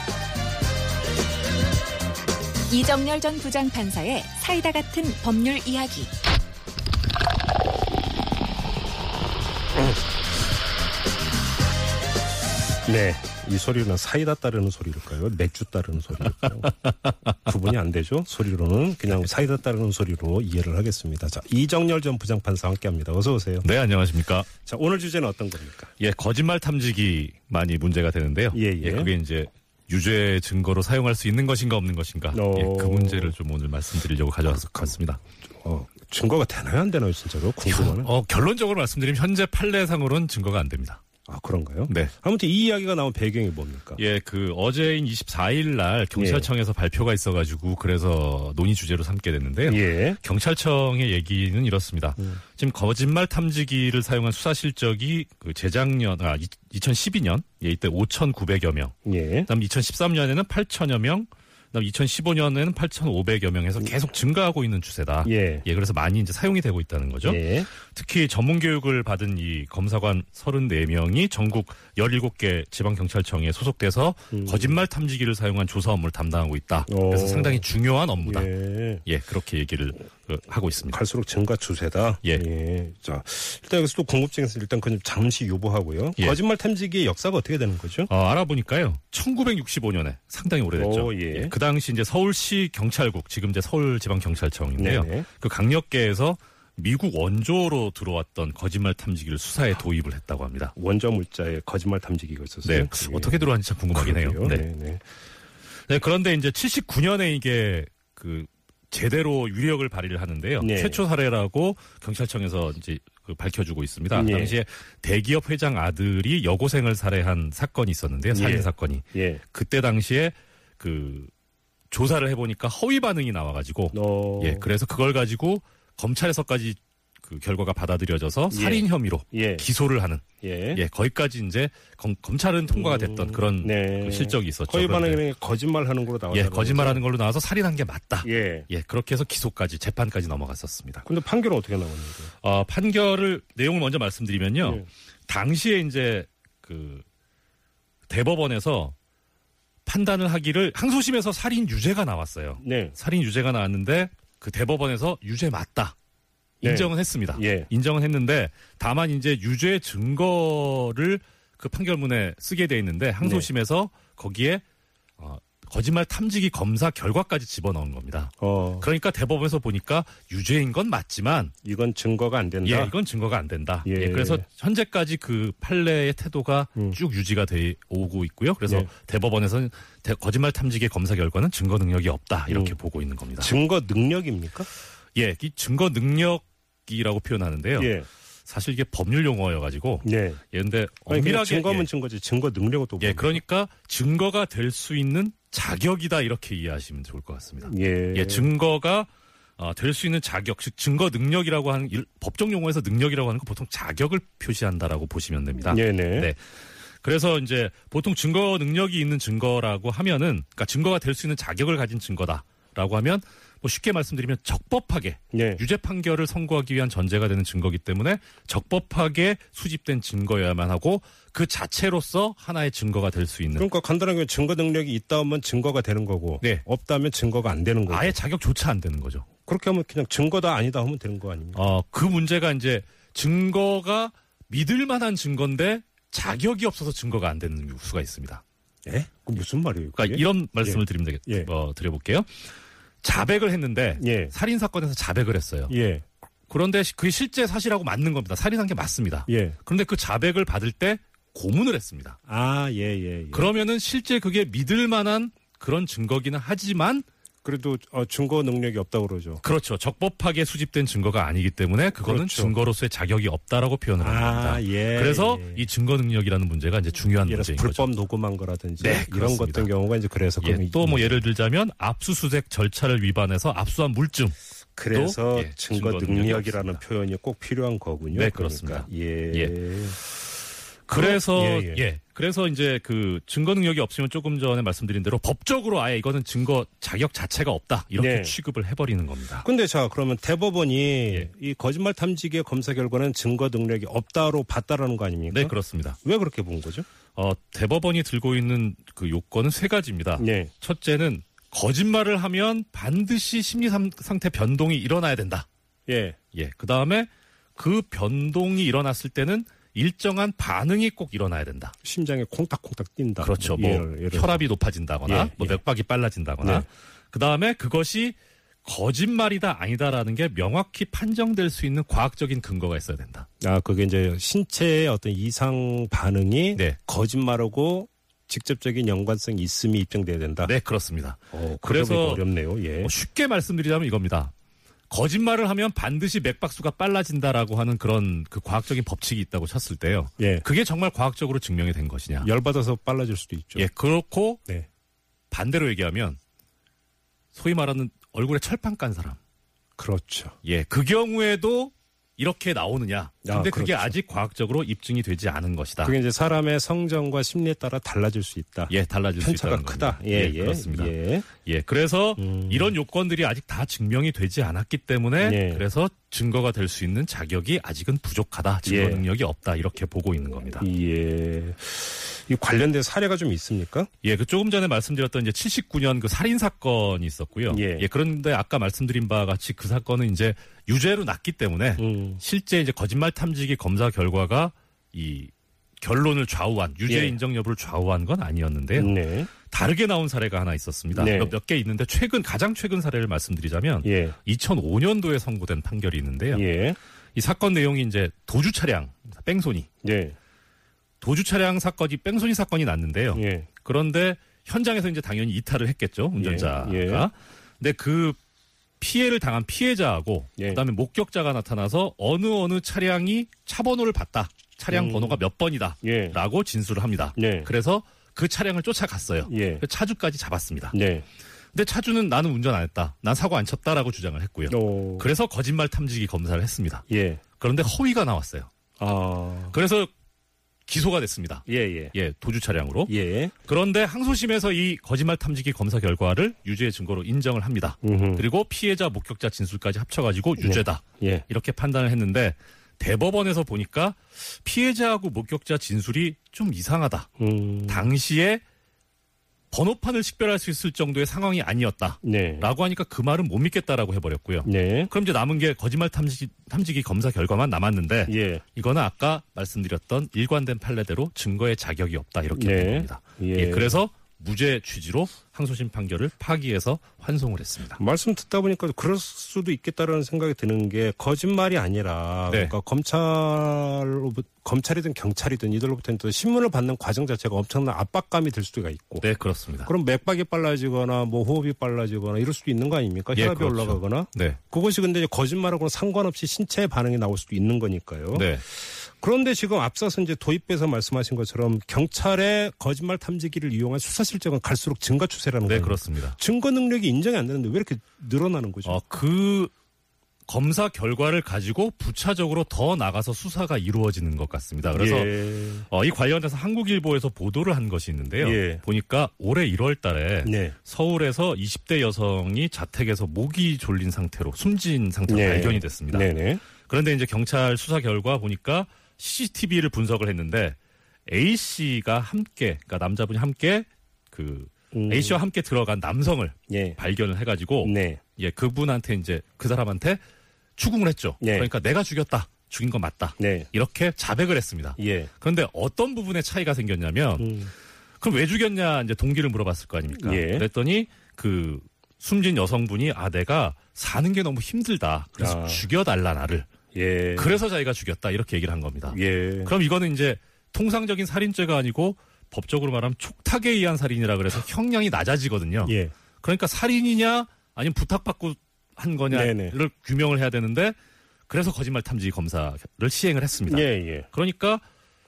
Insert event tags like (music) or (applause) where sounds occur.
이정열 전 부장판사의 사이다 같은 법률 이야기. 네. 이 소리는 사이다 따르는 소리일까요? 맥주 따르는 (laughs) 소리일까요? 구분이 안 되죠? 소리로는 그냥 사이다 따르는 소리로 이해를 하겠습니다. 자, 이정열 전 부장판사와 함께 합니다. 어서오세요. 네, 안녕하십니까. 자, 오늘 주제는 어떤 겁니까? 예, 거짓말 탐지기 많이 문제가 되는데요. 예, 예. 그게 이제 유죄 증거로 사용할 수 있는 것인가 없는 것인가. 오. 예, 그 문제를 좀 오늘 말씀드리려고 가져왔습니다. 어, 증거가 되나요? 안 되나요? 진짜로? 궁금하네. 어, 결론적으로 말씀드리면 현재 판례상으로는 증거가 안 됩니다. 아, 그런가요? 네. 아무튼 이 이야기가 나온 배경이 뭡니까? 예, 그 어제인 24일 날 예. 경찰청에서 발표가 있어가지고 그래서 논의 주제로 삼게 됐는데요. 예. 경찰청의 얘기는 이렇습니다. 지금 거짓말 탐지기를 사용한 수사 실적이 그 재작년 아 2012년 예 이때 5,900여 명, 예. 그다음 2013년에는 8,000여 명, 그다음 2015년에는 8,500여 명에서 계속 증가하고 있는 추세다. 예. 그래서 많이 이제 사용이 되고 있다는 거죠. 예. 특히 전문 교육을 받은 이 검사관 34명이 전국 17개 지방 경찰청에 소속돼서 거짓말 탐지기를 사용한 조사 업무를 담당하고 있다. 음. 오. 그래서 상당히 중요한 업무다. 예. 예, 그렇게 얘기를 어, 하고 있습니다. 갈수록 증가 추세다. 예. 자, 일단 여기서 또 궁금증에서 일단 그건 좀 잠시 유보하고요. 예. 거짓말 탐지기의 역사가 어떻게 되는 거죠? 어, 알아보니까요. 1965년에 상당히 오래됐죠. 오, 예. 그 당시 이제 서울시 경찰국, 지금 이제 서울지방경찰청인데요. 네네. 그 강력계에서 미국 원조로 들어왔던 거짓말 탐지기를 수사에 도입을 했다고 합니다. 원자 물자의 거짓말 탐지기가 있었어요. 네. 어떻게 들어왔는지 참 궁금하긴 해요. 그러게요. 네. 네. 네. 네, 그런데 이제 79년에 이게 그 제대로 유력을 발휘를 하는데요. 네. 최초 사례라고 경찰청에서 이제 그 밝혀주고 있습니다. 예. 당시에 대기업 회장 아들이 여고생을 살해한 사건이 있었는데요. 살인 예. 사건이. 예. 그때 당시에 그 조사를 해보니까 허위 반응이 나와가지고 어. 예 그래서 그걸 가지고 검찰에서까지 그 결과가 받아들여져서 예. 살인 혐의로 예. 기소를 하는 예. 음, 예 거기까지 이제 검, 검찰은 통과가 됐던 그런 네. 그 실적이 있었죠. 거의 그런데 반응이 거짓말 하는 걸로 나왔다. 네. 예 거짓말하는 걸로 나와서 살인한 게 맞다. 예. 예. 그렇게 해서 기소까지 재판까지 넘어갔었습니다. 근데 판결은 어떻게 나왔는데? 어, 판결을 내용을 먼저 말씀드리면요. 예. 당시에 이제 그 대법원에서 판단을 하기를 항소심에서 살인 유죄가 나왔어요. 네. 살인 유죄가 나왔는데 그 대법원에서 유죄 맞다. 네. 인정은 했습니다. 예. 인정은 했는데 다만 이제 유죄 증거를 그 판결문에 쓰게 돼 있는데 항소심에서 거기에 어, 거짓말 탐지기 검사 결과까지 집어넣은 겁니다. 어. 그러니까 대법원에서 보니까 유죄인 건 맞지만 이건 증거가 안 된다. 예, 이건 증거가 안 된다. 예. 예, 그래서 현재까지 그 판례의 태도가 쭉 유지가 돼 오고 있고요. 그래서 음. 예. 대법원에서는 대- 거짓말 탐지기 검사 결과는 증거 능력이 없다 음. 이렇게 보고 있는 겁니다. 증거 능력입니까? 예, 이 증거 능력이라고 표현하는데요. 예. 사실 이게 법률 용어여가지고 네. 예, 근데 아니, 그냥 엄밀하게 증거면 예, 증거지 증거 능력은 또 예, 뭡니까? 그러니까 증거가 될 수 있는 자격이다 이렇게 이해하시면 좋을 것 같습니다. 예. 예, 증거가 어, 될 수 있는 자격, 즉 증거 능력이라고 하는 일- 법정 용어에서 능력이라고 하는 건 보통 자격을 표시한다라고 보시면 됩니다. 네네. 네. 그래서 이제 보통 증거 능력이 있는 증거라고 하면은 그러니까 증거가 될 수 있는 자격을 가진 증거다라고 하면 뭐 쉽게 말씀드리면 적법하게 네. 유죄 판결을 선고하기 위한 전제가 되는 증거기 때문에 적법하게 수집된 증거여야만 하고 그 자체로서 하나의 증거가 될 수 있는 그러니까 간단하게 증거 능력이 있다면 증거가 되는 거고 네. 없다면 증거가 안 되는 거고 아예 자격조차 안 되는 거죠. 그렇게 하면 그냥 증거다 아니다 하면 되는 거 아닙니까? 어, 그 문제가 이제 증거가 믿을 만한 증거인데 자격이 없어서 증거가 안 되는 수가 있습니다. 예? 그 무슨 말이에요? 그러니까 그게? 이런 말씀을 드리면 되겠, 예. 어, 드려볼게요. 자백을 했는데 예. 살인 사건에서 자백을 했어요. 예. 그런데 시- 그게 실제 사실하고 맞는 겁니다. 살인한 게 맞습니다. 예. 그런데 그 자백을 받을 때 고문을 했습니다. 아, 예, 예, 예. 그러면은 실제 그게 믿을 만한 그런 증거기는 하지만 그래도 어, 증거 능력이 없다고 그러죠. 그렇죠. 적법하게 수집된 증거가 아니기 때문에 그거는 그렇죠. 증거로서의 자격이 없다라고 표현을 합니다. 예. 그래서 예. 이 증거 능력이라는 문제가 이제 중요한 예를 들어서 문제인 거죠. 불법 녹음한 거라든지 네, 이런 것 그렇습니다. 같은 경우가 이제 그래서 그럼 또 뭐 예를 들자면 압수수색 절차를 위반해서 압수한 물증. 그래서 또, 예, 증거 증거 능력이 능력이라는 없습니다. 표현이 꼭 필요한 그러니까. 거군요. 네, 그렇습니다. 그러니까. 예. 예. 그래서 예, 예. 예, 그래서 이제 그 증거 능력이 없으면 조금 전에 말씀드린 대로 법적으로 아예 이거는 증거 자격 자체가 없다 이렇게 네. 그러니까? 취급을 해버리는 겁니다. 근데 자 그러면 대법원이 예. 이 거짓말 탐지기의 검사 결과는 증거 능력이 없다로 봤다라는 거 아닙니까? 네 그렇습니다. 왜 그렇게 본 거죠? 어, 대법원이 들고 있는 그 요건은 세 가지입니다. 네. 첫째는 거짓말을 하면 반드시 심리 상- 상태 변동이 일어나야 된다. 예. 예. 그 다음에 그 변동이 일어났을 때는 일정한 반응이 꼭 일어나야 된다. 심장에 콩닥콩닥 뛴다. 그렇죠. 뭐 아, 예를- 예를- 혈압이 높아진다거나 예, 뭐 예. 맥박이 빨라진다거나 네. 그 다음에 그것이 거짓말이다 아니다라는 게 명확히 판정될 수 있는 과학적인 근거가 있어야 된다. 아 그게 이제 신체의 어떤 이상 반응이 네. 거짓말하고 직접적인 연관성이 있음이 입증돼야 된다. 네 그렇습니다. 어, 그래서- 그래서 어렵네요. 아. 예. 뭐 쉽게 말씀드리자면 이겁니다. 거짓말을 하면 반드시 맥박수가 빨라진다라고 하는 그런 그 과학적인 법칙이 있다고 쳤을 때요. 예. 그게 정말 과학적으로 증명이 된 것이냐. 열받아서 빨라질 수도 있죠. 예, 그렇고 네. 반대로 얘기하면 소위 말하는 얼굴에 철판 깐 사람. 그렇죠. 예, 그 경우에도 이렇게 나오느냐. 근데 그게 그렇죠. 아직 과학적으로 입증이 되지 않은 것이다. 그게 이제 사람의 성정과 심리에 따라 달라질 수 있다. 아. 예, 달라질 수 편차가 있다는 크다. 겁니다. 예, 예. 그렇습니다. 예, 예. 그래서 음. 이런 요건들이 아직 다 증명이 되지 않았기 때문에 예. 그래서 증거가 될 수 있는 자격이 아직은 부족하다. 증거 예. 능력이 없다. 이렇게 보고 있는 겁니다. 예. 이 관련된 사례가 좀 있습니까? 예, 그 조금 전에 말씀드렸던 이제 79년 그 살인 사건이 있었고요. 예. 그런데 아까 말씀드린 바와 같이 그 사건은 이제 유죄로 났기 때문에 음. 실제 이제 거짓말 탐지기 검사 결과가 이 결론을 좌우한 유죄 예. 인정 여부를 좌우한 건 아니었는데요. 네. 다르게 나온 사례가 하나 있었습니다. 네. 몇 개 있는데 최근 가장 최근 사례를 말씀드리자면 예. 2005년도에 선고된 판결이 있는데요. 예. 이 사건 내용이 이제 도주 차량 뺑소니 예. 도주 차량 사건이 뺑소니 사건이 났는데요. 예. 그런데 현장에서 이제 당연히 이탈을 했겠죠 운전자가. 예, 예. 근데 그 피해를 당한 피해자하고 예. 그다음에 목격자가 나타나서 어느 어느 차량이 차 번호를 봤다. 차량 음. 번호가 몇 번이다라고 예. 진술을 합니다. 예. 아. 그래서 그 차량을 쫓아갔어요. 예. 그 차주까지 잡았습니다. 네. 근데 차주는 나는 운전 안 했다. 난 사고 안 쳤다라고 주장을 했고요. 오. 예. 그래서 거짓말 탐지기 검사를 했습니다. 어. 예. 그런데 허위가 나왔어요. 아. 그래서 기소가 됐습니다. 예, 예. 예, 도주 차량으로. 예. 그런데 항소심에서 이 거짓말 탐지기 검사 결과를 유죄의 증거로 인정을 합니다. 음흠. 그리고 피해자 목격자 진술까지 합쳐가지고 유죄다 예. 이렇게 판단을 했는데 대법원에서 보니까 피해자하고 목격자 진술이 좀 이상하다. 음. 당시에 번호판을 식별할 수 있을 정도의 상황이 아니었다라고 네. 하니까 그 말은 못 믿겠다라고 해버렸고요. 네. 그럼 이제 남은 게 거짓말 탐지기, 탐지기 검사 결과만 남았는데 예. 이거는 아까 말씀드렸던 일관된 판례대로 증거의 자격이 없다 이렇게 네. 된 겁니다. 예. 예, 그래서 무죄 취지로 항소심 판결을 파기해서 환송을 했습니다. 말씀 듣다 보니까 그럴 수도 있겠다라는 생각이 드는 게 거짓말이 아니라 네. 그러니까 검찰로 검찰이든 경찰이든 이들로부터 또 신문을 받는 과정 자체가 엄청난 압박감이 들 수가 있고 네, 그렇습니다. 그럼 맥박이 빨라지거나 뭐 호흡이 빨라지거나 이럴 수도 있는 거 아닙니까? 예, 혈압이 그렇죠. 올라가거나 네. 그것이 근데 이제 거짓말하고는 상관없이 신체의 반응이 나올 수도 있는 거니까요. 네. 그런데 지금 앞서서 이제 도입돼서 말씀하신 것처럼 경찰의 거짓말 탐지기를 이용한 수사 실적은 갈수록 증가 추세라는 네, 거예요. 그렇습니다. 증거 능력이 인정이 안 되는데 왜 이렇게 늘어나는 거죠? 어, 그 검사 결과를 가지고 부차적으로 더 나가서 수사가 이루어지는 것 같습니다. 그래서 예. 어, 이 관련해서 한국일보에서 보도를 한 것이 있는데요. 예. 보니까 올해 1월 달에 네. 서울에서 20대 여성이 자택에서 목이 졸린 상태로 숨진 상태로 네. 발견이 됐습니다. 네네. 그런데 이제 경찰 수사 결과 보니까 CCTV를 분석을 했는데 A 씨가 함께 그러니까 남자분이 함께 그 음. A 씨와 함께 들어간 남성을 예. 발견을 해가지고 네. 예 그분한테 이제 그 사람한테 추궁을 했죠. 네. 그러니까 내가 죽였다, 죽인 건 맞다 네. 이렇게 자백을 했습니다. 예. 그런데 어떤 부분에 차이가 생겼냐면 음. 그럼 왜 죽였냐 이제 동기를 물어봤을 거 아닙니까? 예. 그랬더니 그 숨진 여성분이 아 내가 사는 게 너무 힘들다. 그래서 아. 죽여달라 나를. 예. 그래서 자기가 죽였다 이렇게 얘기를 한 겁니다. 예. 그럼 이거는 이제 통상적인 살인죄가 아니고 법적으로 말하면 촉탁에 의한 살인이라 그래서 형량이 낮아지거든요. 아. 예. 그러니까 살인이냐 아니면 부탁받고 한 거냐를 네네. 규명을 해야 되는데 그래서 거짓말 탐지 검사를 시행을 했습니다. 예. 예. 그러니까